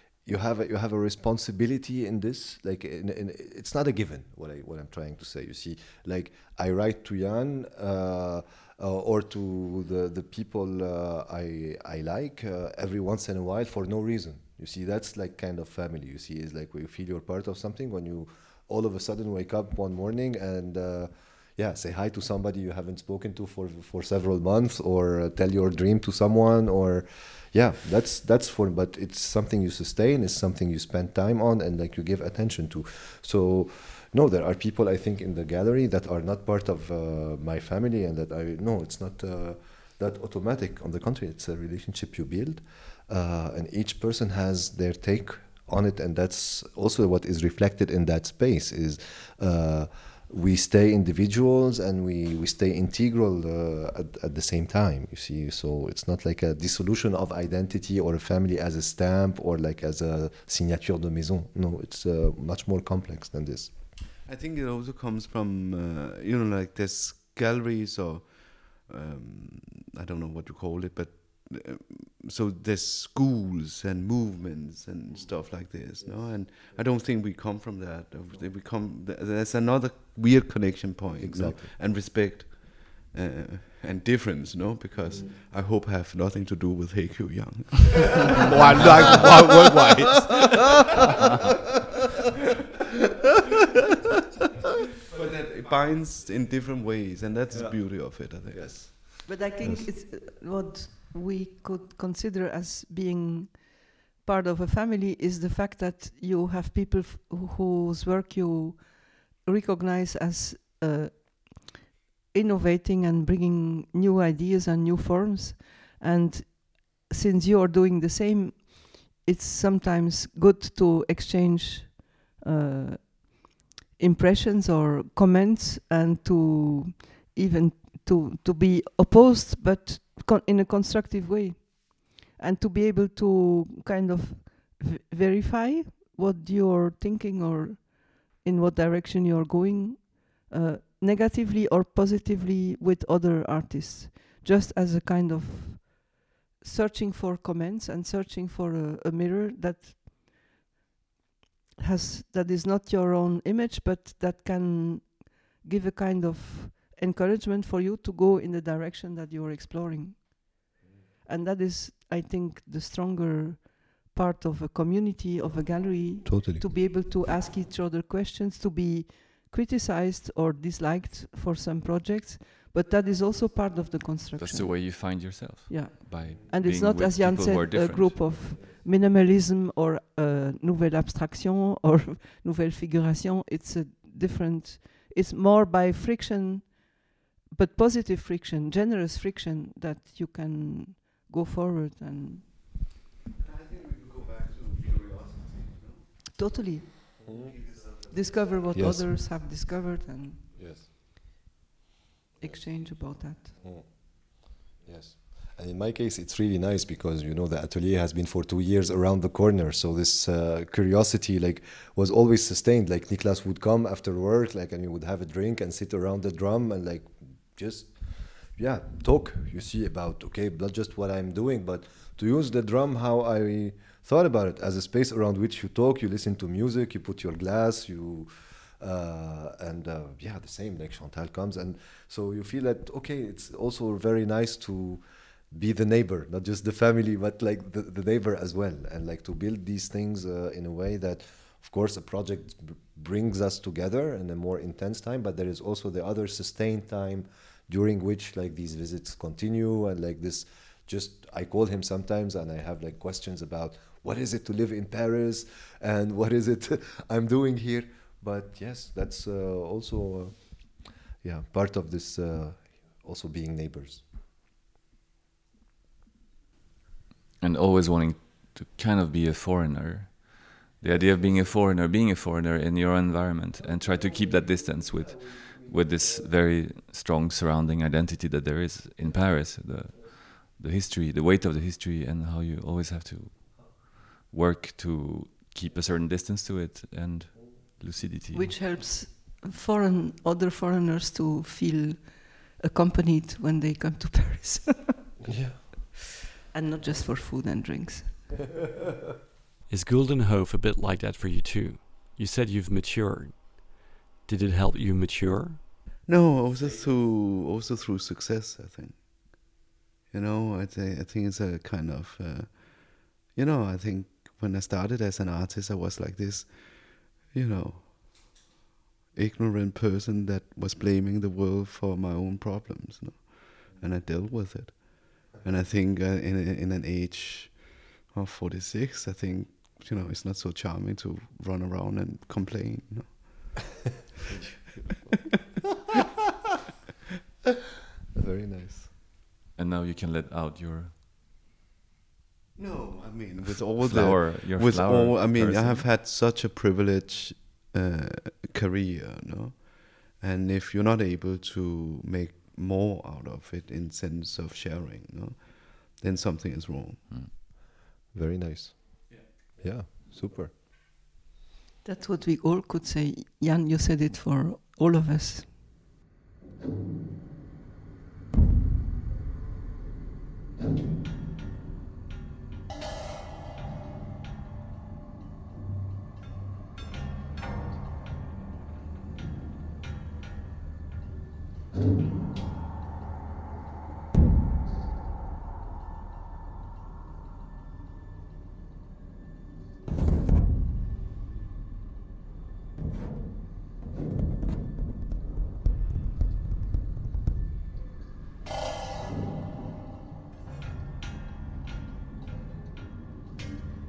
you have a, you have a responsibility in this like in, in, it's not a given what I what I'm trying to say you see. Like I write to Danh uh, uh, or to the the people uh, I I like uh, every once in a while for no reason. You see that's like kind of family you see. Is like you feel you're part of something when you all of a sudden wake up one morning and uh, yeah say hi to somebody you haven't spoken to for for several months or uh, tell your dream to someone or yeah that's that's for but it's something you sustain it's something you spend time on and like you give attention to. So no there are people i think in the gallery that are not part of uh, my family and that i no it's not uh, that automatic. On the contrary it's a relationship you build uh, and each person has their take on it and that's also what is reflected in that space is uh, we stay individuals and we, we stay integral uh, at, at the same time you see. So it's not like a dissolution of identity or a family as a stamp or like as a signature de maison. No it's uh, much more complex than this. I think it also comes from uh, you know like there's galleries or um, I don't know what you call it, but so there's schools and movements and stuff like this, no? And I don't think we come from that. We come th- there's another weird connection point, no? Exactly. and respect. Uh, and difference, no, because I hope i have nothing to do with Haegue Yang. One like worldwide. but that it binds in different ways, and that's the beauty of it, I think. yes But I think it's uh, what we could consider as being part of a family is the fact that you have people f- whose work you recognize as uh, innovating and bringing new ideas and new forms. And since you are doing the same, it's sometimes good to exchange uh, impressions or comments and to even to to be opposed but con- in a constructive way and to be able to kind of verify what you're thinking or in what direction you're going uh, negatively or positively with other artists. Just as a kind of searching for comments and searching for a, a mirror that has that is not your own image but that can give a kind of encouragement for you to go in the direction that you're exploring. And that is, I think, the stronger part of a community, of a gallery, totally to be able to ask each other questions, to be criticized or disliked for some projects. But that is also part of the construction. That's the way you find yourself Yeah. by And it's not, as Danh people who are said, a group of minimalism or uh, nouvelle abstraction or nouvelle figuration. It's a different, it's more by friction, but positive friction, generous friction that you can go forward and i think we can go back to curiosity totally discover what Yes. others have discovered and yes exchange about that. Yes. And in my case, it's really nice because you know the atelier has been for two years around the corner, so this uh, curiosity like was always sustained. Like Niklas would come after work, like, and we would have a drink and sit around the drum and like just yeah talk. You see about okay, not just what I'm doing, but to use the drum how I thought about it as a space around which you talk, you listen to music, you put your glass, you uh, and uh, yeah, the same like Chantal comes, and so you feel that okay, it's also very nice to be the neighbor, not just the family, but like the, the neighbor as well, and like to build these things uh, in a way that, of course, a project brings us together in a more intense time, but there is also the other sustained time during which like these visits continue and like this just I call him sometimes and I have like questions about what is it to live in Paris and what is it I'm doing here but yes that's uh, also uh, yeah part of this uh, also being neighbors and always wanting to kind of be a foreigner. The idea of being a foreigner, being a foreigner in your environment, and try to keep that distance with, with this very strong surrounding identity that there is in Paris, the, the history, the weight of the history, and how you always have to work to keep a certain distance to it and lucidity. which helps foreign other foreigners to feel accompanied when they come to Paris, yeah and not just for food and drinks. Is Guldenhof a bit like that for you too? You said you've matured. Did it help you mature? No, also through also through success. I think. You know, I think I think it's a kind of, uh, you know, I think when I started as an artist, I was like this, you know, ignorant person that was blaming the world for my own problems, you know? and I dealt with it. And I think uh, in in an age of forty six, I think you know it's not so charming to run around and complain. You know? very nice and now you can let out your No, I mean with all the flower, your with flower. all I mean I have had such a privileged uh, career, no, and if you're not able to make more out of it in sense of sharing, no, then something is wrong. Very nice. Yeah. Yeah, super. That's what we all could say. Danh, you said it for all of us.